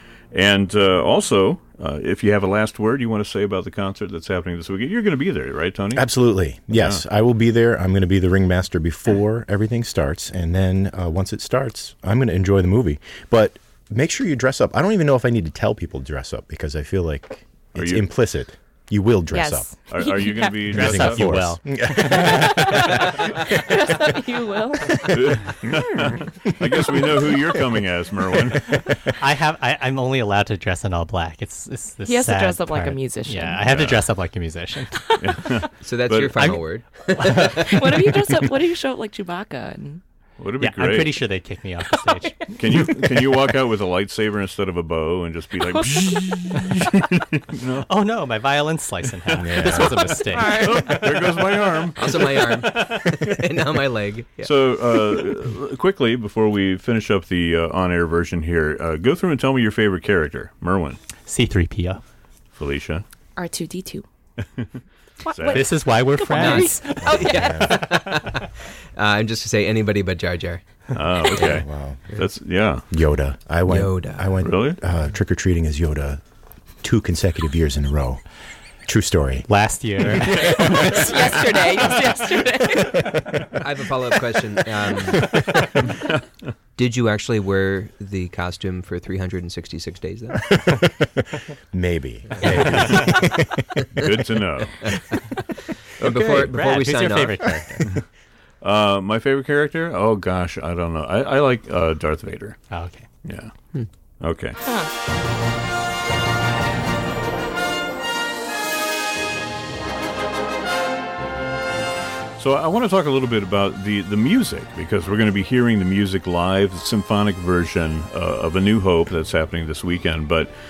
and uh, also, uh, if you have a last word you want to say about the concert that's happening this weekend, you're going to be there, right, Tony? Absolutely. Yes, I will be there. I'm going to be the ringmaster before everything starts. And then uh, once it starts, I'm going to enjoy the movie. But make sure you dress up. I don't even know if I need to tell people to dress up because I feel like Are it's you- implicit. You will dress yes. up. Are, are you going to be dressed Dress up? up, you course. will. you will. I guess we know who you're coming as, Merwin. I have. I, I'm only allowed to dress in all black. It's. it's this He has to sad dress up like a part. musician. Yeah, I have to dress up like a musician. So that's But your final I'm- word. What if you dress up? What if you show up like Chewbacca? And, Would it be yeah, great? I'm pretty sure they'd kick me off the stage. Can you can you walk out with a lightsaber instead of a bow and just be like, oh no, my violin sliced in half. This was a mistake. "There goes my arm." Also my arm and now my leg. Yeah. So uh, quickly before we finish up the uh, on-air version here, uh, go through and tell me your favorite character, Merwin, C3PO. Felicia. R two D two. What? Zach. what- This is why we're friends. uh, I'm just to say anybody but Jar Jar. Oh, okay, Wow. that's yeah. Yoda. I went. Yoda. I went. Really? Uh, Trick or treating as Yoda, two consecutive years in a row. True story. Last year, yesterday. yesterday. I have a follow up question. Um, did you actually wear the costume for 366 days then? Maybe. Maybe. Good to know. And before before Brad, we who's sign your off, favorite character? Uh, my favorite character? Oh gosh, I don't know. I, I like uh, Darth Vader. Oh, okay. Yeah. Okay. So I want to talk a little bit about the, the music because we're going to be hearing the music live, the symphonic version uh, of A New Hope that's happening this weekend, but